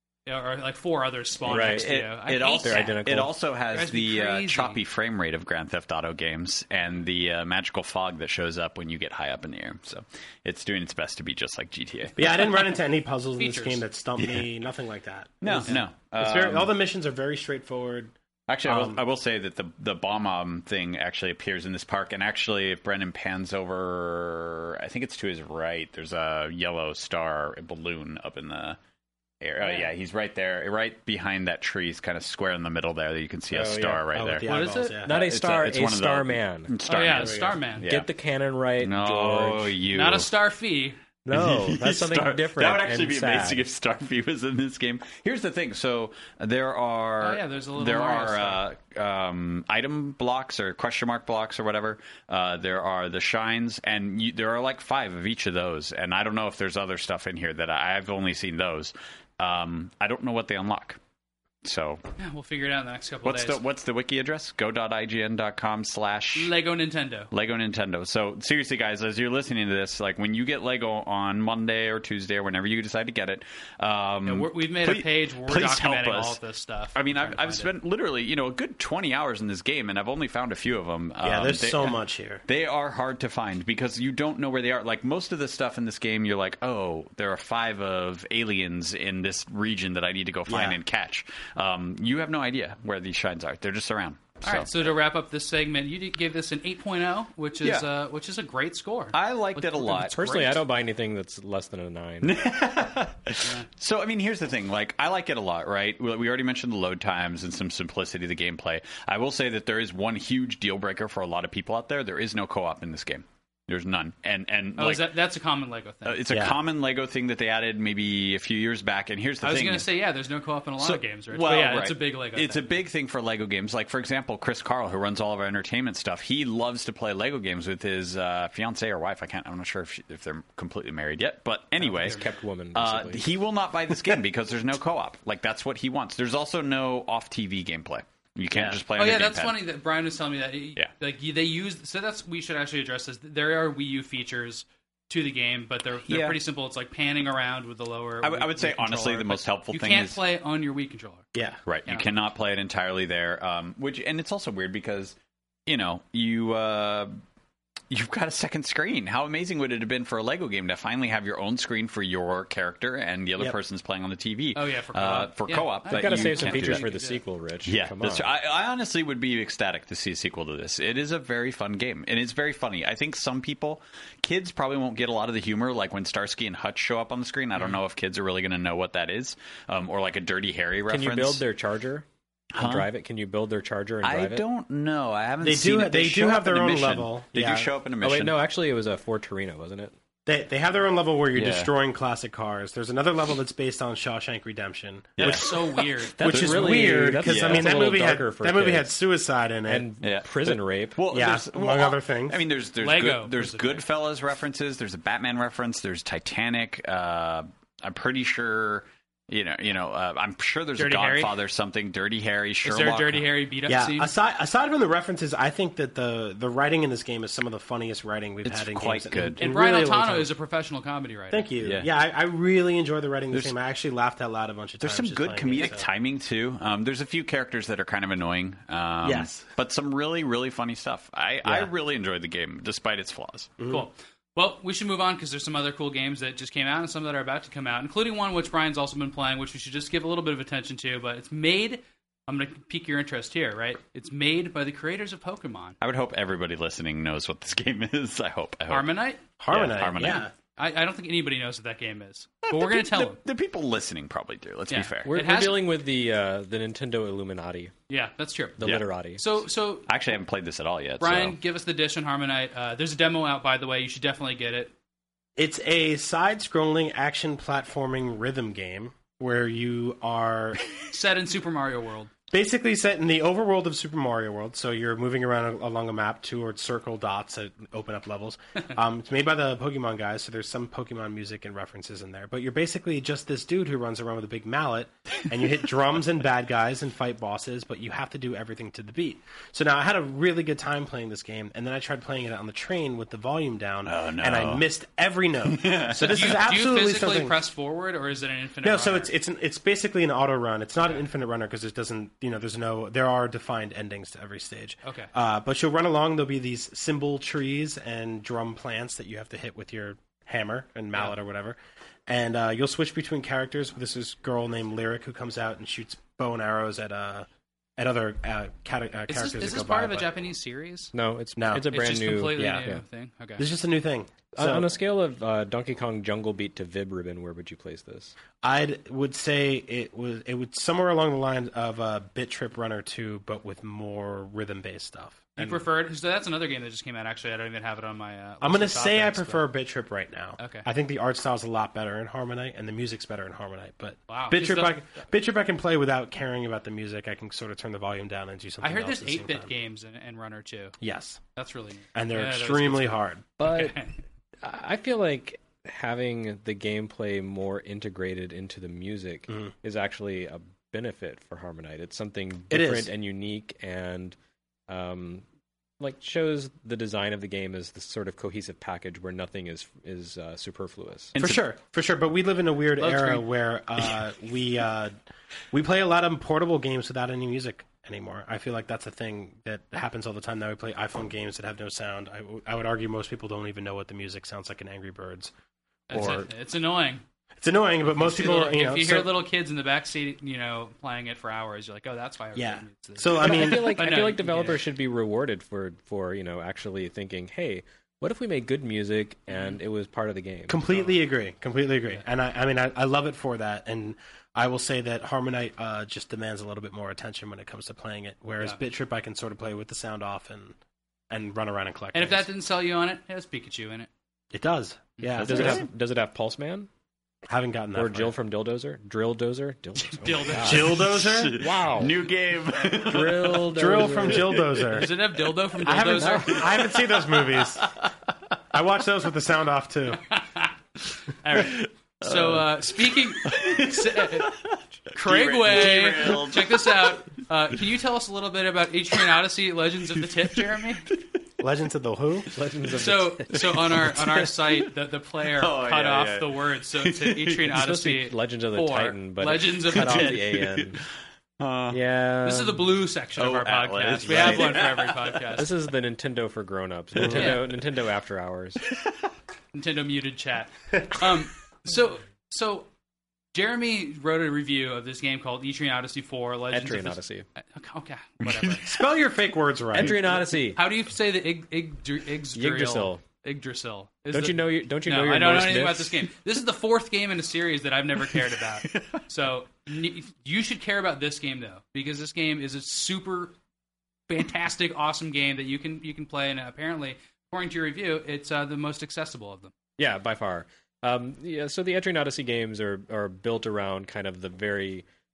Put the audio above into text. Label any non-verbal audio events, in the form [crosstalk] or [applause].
or like four others spawn Right. next to it, you. I it hate also that. identical. it also has Drives me the uh, crazy. choppy frame rate of Grand Theft Auto games and the uh, magical fog that shows up when you get high up in the air. So it's doing its best to be just like GTA. But yeah, I didn't run into any puzzles in this Features. game that stumped me. Nothing like that. No, It's- no. It's very, Um, all the missions are very straightforward. Actually, I, Um, will, I will say that the the bomb um thing actually appears in this park, and actually, if Brendan pans over, I think it's to his right. There's a yellow star balloon up in the air. Oh yeah, he's right there, right behind that tree. He's kind of square in the middle there. That you can see a Oh, yeah. star right Oh, there. with the What is eyeballs, it? yeah. not a It's star, it's a, one of the- star man. Star oh yeah, man. Starman. [laughs] Yeah. Get the cannon right, No, George. you Not a star fee. [laughs] No, that's something Star- different. That would actually and be sad. amazing if Starfy was in this game. Here's the thing: so there are Oh, yeah, there's a little there Mario are uh, um, item blocks or question mark blocks or whatever. Uh, there are the shines, and you, there are like five of each of those. And I don't know if there's other stuff in here that I, I've only seen those. Um, I don't know what they unlock. So Yeah, we'll figure it out in the next couple what's of the days. what's the wiki address? Go.ign.com slash Lego Nintendo. Lego Nintendo. So seriously, guys, as you're listening to this, like when you get Lego on Monday or Tuesday or whenever you decide to get it, um, And we're, we've made please- a page. Where we're please documenting help us. all of this stuff. I mean, Trying I've, to I've find it. spent literally, you know, a good 20 hours in this game, and I've only found a few of them. Yeah, Um, there's they- so much here. They are hard to find because you don't know where they are. Like most of the stuff in this game, you're like, oh, there are five of aliens in this region that I need to go find Yeah. and catch. Um, you have no idea where these shines are. They're just around. All right, so to wrap up this segment, you did- gave this an 8.0, which is Yeah. uh, which is a great score. I liked it a lot. Personally, I don't buy anything that's less than a nine. So I mean, here's the thing. Like, I like it a lot, right? We we already mentioned the load times and some simplicity of the gameplay. I will say that there is one huge deal breaker for a lot of people out there. There is no co-op in this game. There's none. And and Oh, like, is that, that's a common Lego thing. uh, it's a Yeah. common Lego thing that they added maybe a few years back. And here's the I was thing: going to is- say, yeah, there's no co-op in a lot So- of games, right? well, but yeah, right. it's a big Lego. It's thing. a big thing for Lego games. Like for example, Chris Carl, who runs all of our entertainment stuff, he loves to play Lego games with his uh, fiance or wife. I can't. I'm not sure if, she, if they're completely married yet. But anyway, kept woman, Uh, basically. he will not buy this game because there's no co-op. Like that's what he wants. There's also no off-TV gameplay. You can't just play. Oh on yeah, your that's gamepad. funny that Brian was telling me that. It, Yeah. like they use so that's we should actually address this. There are Wii U features to the game, but they're they're Yeah. pretty simple. It's like panning around with the lower. I would- I Wii- would say, Wii controller, honestly, the but most helpful you thing can't is- play on your Wii controller. Yeah. Right. You Yeah. cannot play it entirely there. Um, which and it's also weird because you know you uh, you've got a second screen. How amazing would it have been for a Lego game to finally have your own screen for your character and the other Yep. person's playing on the TV? Oh, yeah, for uh, co-op. for Yeah. co-op. I've [laughs] but gotta gotta you save some can't do features that. for the sequel, Rich. Yeah, Come that's on. true. I, I honestly would be ecstatic to see a sequel to this. It is a very fun game, and it's very funny. I think some people, kids, probably won't get a lot of the humor. Like when Starsky and Hutch show up on the screen, I don't know if kids are really going to know what that is, um, or like a Dirty Harry Can reference. you build their charger? And Huh? drive it? Can you build their charger and I drive it? don't know. I haven't. They do seen ha- It. They, they do show have up in their a own mission. level. They Yeah. do show up in a Oh mission. wait, no. Actually, it was a Ford Torino, wasn't it? They, they have their own level where you're Yeah. destroying classic cars. There's another level that's based on Shawshank Redemption, Yeah. It's [laughs] so weird. That's which is really- weird that's- because yeah. I mean that's a that little movie had darker for that movie kids. had suicide in it. And Yeah. prison rape. Well, Yeah, there's, among well, other things. I mean, there's there's Lego good, there's was a big- Goodfellas references. There's a Batman reference. There's Titanic. Uh, I'm pretty sure. You know, you know. Uh, I'm sure there's Dirty a Harry? Godfather something. Dirty Harry. Is Sherlock. there a Dirty Harry beat up yeah, scene? aside aside from the references, I think that the the writing in this game is some of the funniest writing we've It's had in quite games. good. in and Brian really a long Altano time. is a professional comedy writer. Thank you. Yeah. Yeah, I, I really enjoy the writing of this There's- game. I actually laughed out loud a bunch of There's times. some just good playing it, comedic so. timing too. Um, there's a few characters that are kind of annoying. Um, Yes. but some really really funny stuff. I I really enjoyed the game despite its flaws. Cool. Well, we should move on because there's some other cool games that just came out and some that are about to come out, including one which Brian's also been playing, which we should just give a little bit of attention to. But it's made. I'm going to pique your interest here, right? It's made by the creators of Pokemon. I would hope everybody listening knows what this [laughs] game is. I hope. I hope. Harmonite. Harmonite. Yeah, Yeah, Harmonite. I, I don't think anybody knows what that game is, Eh, but we're going to The- tell the, them. the people listening probably do. Let's Yeah. be fair. We're, It we're has- dealing with the uh, the Nintendo Illuminati, Yeah, that's true. the Yeah. literati. So, so I actually haven't played this at all yet. Brian, so. give us the dish on Harmonite. Uh, there's a demo out, by the way. You should definitely get it. It's a side-scrolling action platforming rhythm game where you are Set in Super Mario World. basically set in the overworld of Super Mario World. So you're moving around a- along a map towards circle dots that open up levels. um, it's made by the Pokemon guys, so there's some Pokemon music and references in there. But you're basically just this dude who runs around with a big mallet, and you hit drums and bad guys and fight bosses. But you have to do everything to the beat. So now I had a really good time playing this game, and then I tried playing it on the train with the volume down, and I missed [laughs] every note. Oh, so this Do is you, do you absolutely physically something. press forward, or is it an infinite? No, so runner? it's it's an, it's basically an auto run. It's not an infinite runner because it doesn't you know there's no there are defined endings to every stage. Okay. Uh, but you'll run along. There'll be these cymbal trees and drum plants that you have to hit with your hammer and mallet or whatever. And uh, you'll switch between characters. This is girl named Lyric who comes out and shoots bow and arrows at uh at other uh, cata- uh, Is characters. this, is that this go part by, of a but- Japanese series? no, it's No. it's a It's brand it's just new. completely yeah, new yeah. thing. Okay. This is just a new thing. On- So- on a scale of uh, Donkey Kong Jungle Beat to Vib Ribbon, where would you place this? I would say it was it would somewhere along the lines of a uh, Bit Trip Runner two, but with more rhythm based stuff. you preferred? So that's another game that just came out. Actually, I don't even have it on my. Uh, I'm list gonna of top say I picks, but- prefer Bit Trip right now. Okay. I think the art style's a lot better in Harmonite, and the music's better in Harmonite. But Wow. Bit Is Trip, the- I, Bit Trip, I can play without caring about the music. I can sort of turn the volume down and do something. I heard else there's at the same eight bit time. games and, and Runner too. Yes, That's really neat. and they're Yeah, that was good extremely stuff. hard. But I I feel like having the gameplay more integrated into the music Mm-hmm. is actually a benefit for Harmonite. It's something It is. different and unique, and um, like shows the design of the game as the sort of cohesive package where nothing is is uh, superfluous. for sure, for sure. But we live in a weird Load era screen. where uh, [laughs] we uh, we play a lot of portable games without any music anymore. I feel like that's a thing that happens all the time. Now we play iPhone games that have no sound. I, w- I would argue most people don't even know what the music sounds like in Angry Birds. [laughs] That's Or it. It's annoying. it's annoying, but most If people, you, are, you know, hear so- little kids in the back seat, you know, playing it for hours, you're like, oh, that's why. everybody yeah. needs this. So [laughs] I I mean, feel like But I no, feel like you- developers should be rewarded for for you know actually thinking, hey, what if we made good music and Mm-hmm. it was part of the game? Completely agree. Completely agree. And I, I mean, I, I love it for that. And I will say that Harmonite uh, just demands a little bit more attention when it comes to playing it. Whereas Yeah. Bit Trip, I can sort of play with the sound off and and run around and collect. And if that things. didn't sell you on it, it has Pikachu in it. Oh it does, yeah, Does it does. have Does it have Pulse Man haven't gotten that. far or Jill yet. from Dilldozer? Drill Dozer. [laughs] Dilldozer. Oh my Dildo. God. [laughs] Jill Dozer? Wow. New [laughs] game. [laughs] Drill. Drill Dozer. [laughs] from Jill Dozer. Does it have dildo from I haven't, Dildozer? I haven't seen those movies. I watch those with the sound off too. All right. So uh, [laughs] speaking, [laughs] Craig Way, Derailed. check this out. Uh, can you tell us a little bit about Atrian Odyssey: Legends of the [laughs] Tip, Jeremy? Legends of the Who. Legends of So, so on our on our site, the, the player [laughs] Oh, cut yeah, off yeah. the word, so [laughs] it's Atrian It's supposed to Odyssey. be Legends of the or Titan, but Legends of cut the off Titan. the AN. [laughs] Uh, Yeah. This is the blue section of Oh, our Atlas, podcast. We right. have [laughs] one for every podcast. This is the Nintendo for grown-ups. Nintendo Nintendo After Hours. Nintendo muted chat. Um, so, so Jeremy wrote a review of this game called Etrian Odyssey Four: Legends Entry of and the- Odyssey. Okay, [laughs] whatever. Spell your fake words right. Entry and Odyssey. How do you say the ig, ig, Yggdrasil? Yggdrasil. Yggdrasil. Is Don't the- you know your Don't you no, know your I don't know Norse anything about myths? this game. This is the fourth game in a series that I've [laughs] never cared about. so n- you should care about this game though, because this game is a super fantastic, awesome game that you can you can play. And apparently, according to your review, it's uh, the most accessible of them. Yeah, by far. Um, yeah, so the Etrian Odyssey games are are built around kind of the very